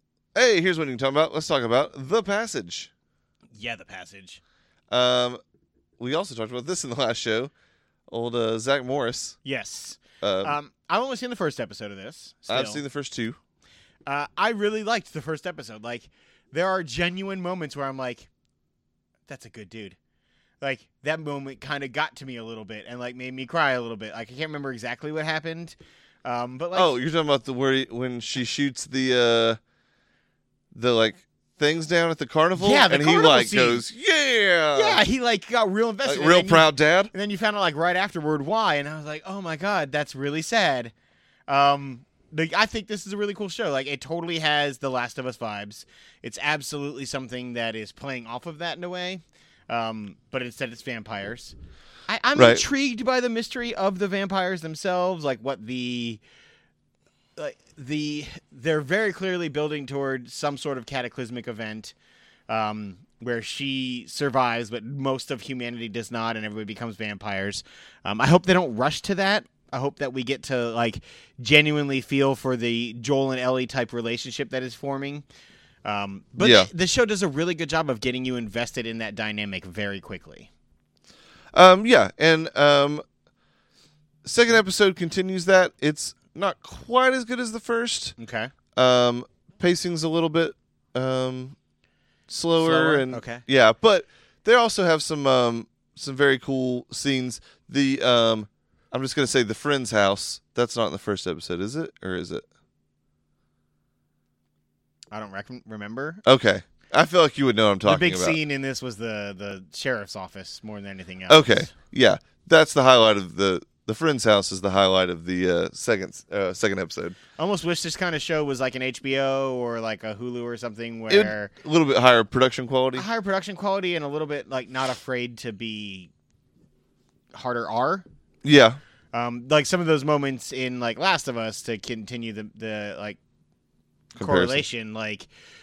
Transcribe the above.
hey, here's what you can talk about. Let's talk about the passage. Yeah, the passage. Um, we also talked about this in the last show. Old uh, Zach Morris. Yes. Um, Um, I've only seen the first episode of this. I've still. seen the first two. uh, I really liked the first episode. Like, there are genuine moments where I'm like, that's a good dude. Like, that moment kind of got to me a little bit and, like, made me cry a little bit. Like, I can't remember exactly what happened. Um, but, like, oh, you're talking about the where he- when she shoots the uh, the like things down at the carnival. Yeah, the and he carnival like scene. goes, yeah, yeah, he, like, got real uh, like, invested. and real then you- proud dad. and then you found out, like, right afterward why. And I was like, oh my God, that's really sad. Um, like, I think this is a really cool show. Like, it totally has The Last of Us vibes. It's absolutely something that is playing off of that in a way. Um, but instead, it's vampires. I, I'm Right. intrigued by the mystery of the vampires themselves, like what the like the they're very clearly building toward some sort of cataclysmic event um, where she survives, but most of humanity does not, and everybody becomes vampires. Um, I hope they don't rush to that. I hope that we get to like genuinely feel for the Joel and Ellie type relationship that is forming. Um, but Yeah. the, the show does a really good job of getting you invested in that dynamic very quickly. Um, yeah, and um, second episode continues that. It's not quite as good as the first. Okay. Um, pacing's a little bit um, slower, Slower? and Okay. yeah, but they also have some um, some very cool scenes. The um, I'm just gonna say the friend's house. That's not in the first episode, is it? Or is it? I don't rec- remember. Okay, I feel like you would know what I'm talking the big about. scene in this was the the sheriff's office more than anything else. Okay, yeah, that's the highlight of the the friend's house is the highlight of the uh, second uh, second episode. Almost wish this kind of show was like an HBO or like a Hulu or something It would- where a little bit higher production quality. a higher production quality and a little bit like not afraid to be harder R. Yeah, Um, like some of those moments in like Last of Us to continue the the like Comparison. correlation, like